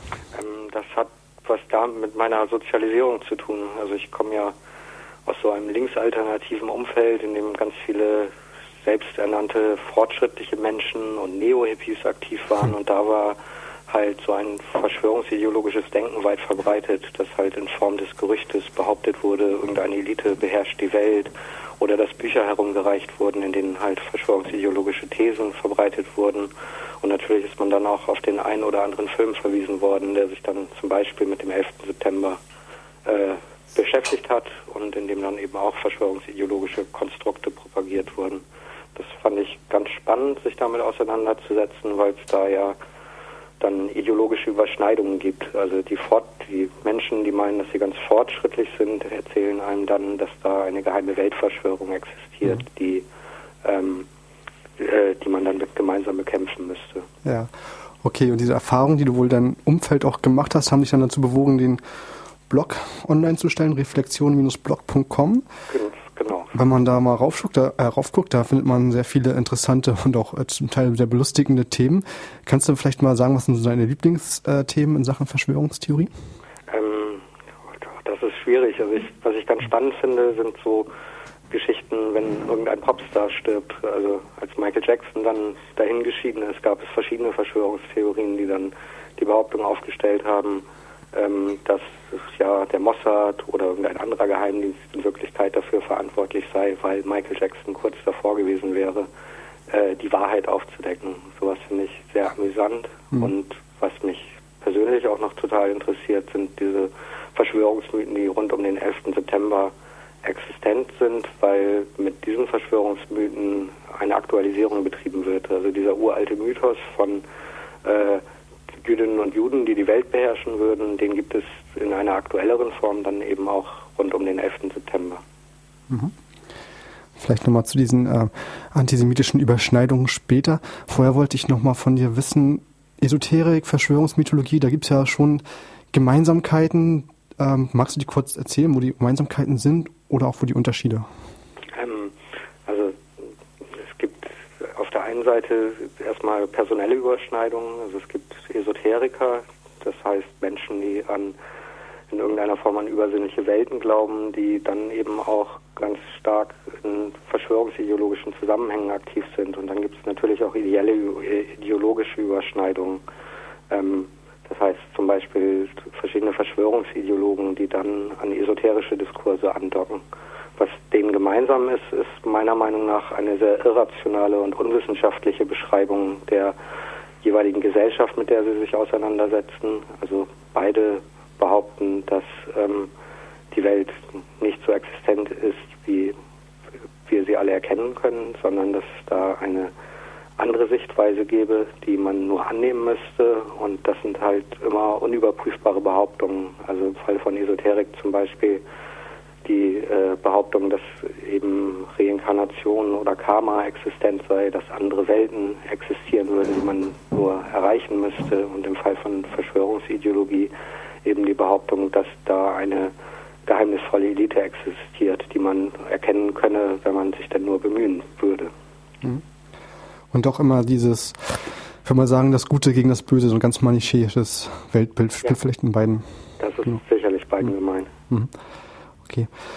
Ähm, das hat was da mit meiner Sozialisierung zu tun. Also ich komme ja aus so einem linksalternativen Umfeld, in dem ganz viele selbsternannte fortschrittliche Menschen und Neo-Hippies aktiv waren hm. und da war halt so ein verschwörungsideologisches Denken weit verbreitet, das halt in Form des Gerüchtes behauptet wurde, irgendeine Elite beherrscht die Welt oder dass Bücher herumgereicht wurden, in denen halt verschwörungsideologische Thesen verbreitet wurden. Und natürlich ist man dann auch auf den einen oder anderen Film verwiesen worden, der sich dann zum Beispiel mit dem 11. September äh, beschäftigt hat und in dem dann eben auch verschwörungsideologische Konstrukte propagiert wurden. Das fand ich ganz spannend, sich damit auseinanderzusetzen, weil es da ja dann ideologische Überschneidungen gibt. Also die, Fort die Menschen, die meinen, dass sie ganz fortschrittlich sind, erzählen einem dann, dass da eine geheime Weltverschwörung existiert, mhm. die, ähm, äh, die man dann gemeinsam bekämpfen müsste. Ja, okay. Und diese Erfahrungen, die du wohl dein Umfeld auch gemacht hast, haben dich dann dazu bewogen, den Blog online zu stellen, reflexion-blog.com. Genau. Wenn man da mal raufguckt, da, äh, raufguckt, da findet man sehr viele interessante und auch äh, zum Teil sehr belustigende Themen. Kannst du vielleicht mal sagen, was sind so deine Lieblingsthemen in Sachen Verschwörungstheorie? Ähm, das ist schwierig. Also ich, was ich ganz spannend finde, sind so Geschichten, wenn irgendein Popstar stirbt. Also als Michael Jackson dann dahin geschieden ist, gab es verschiedene Verschwörungstheorien, die dann die Behauptung aufgestellt haben, ähm, dass ja der Mossad oder irgendein anderer Geheimdienst in Wirklichkeit dafür verantwortlich sei, weil Michael Jackson kurz davor gewesen wäre, äh, die Wahrheit aufzudecken. Sowas finde ich sehr amüsant mhm. und was mich persönlich auch noch total interessiert, sind diese Verschwörungsmythen, die rund um den 11. September existent sind, weil mit diesen Verschwörungsmythen eine Aktualisierung betrieben wird. Also dieser uralte Mythos von äh, Jüdinnen und Juden, die die Welt beherrschen würden, den gibt es in einer aktuelleren Form dann eben auch rund um den 11. September. Mhm. Vielleicht nochmal zu diesen äh, antisemitischen Überschneidungen später. Vorher wollte ich nochmal von dir wissen, Esoterik, Verschwörungsmythologie, da gibt es ja schon Gemeinsamkeiten. Ähm, magst du die kurz erzählen, wo die Gemeinsamkeiten sind oder auch wo die Unterschiede? Ähm, also es gibt auf der einen Seite erstmal personelle Überschneidungen. Also es gibt Esoteriker, das heißt Menschen, die an in irgendeiner Form an übersinnliche Welten glauben, die dann eben auch ganz stark in verschwörungsideologischen Zusammenhängen aktiv sind. Und dann gibt es natürlich auch ideelle, ideologische Überschneidungen. Ähm, das heißt zum Beispiel verschiedene Verschwörungsideologen, die dann an esoterische Diskurse andocken. Was denen gemeinsam ist, ist meiner Meinung nach eine sehr irrationale und unwissenschaftliche Beschreibung der jeweiligen Gesellschaft, mit der sie sich auseinandersetzen. Also beide behaupten, dass ähm, die Welt nicht so existent ist, wie wir sie alle erkennen können, sondern dass es da eine andere Sichtweise gäbe, die man nur annehmen müsste. Und das sind halt immer unüberprüfbare Behauptungen. Also im Fall von Esoterik zum Beispiel die äh, Behauptung, dass eben Reinkarnation oder Karma existent sei, dass andere Welten existieren würden, die man nur erreichen müsste. Und im Fall von Verschwörungsideologie eben die Behauptung, dass da eine geheimnisvolle Elite existiert, die man erkennen könne, wenn man sich denn nur bemühen würde. Mhm. Und doch immer dieses, wenn man sagen, das Gute gegen das Böse, so ein ganz manichäisches Weltbild, ja. vielleicht in beiden. Das ist ja. sicherlich beiden mhm. gemeint. Mhm. Okay.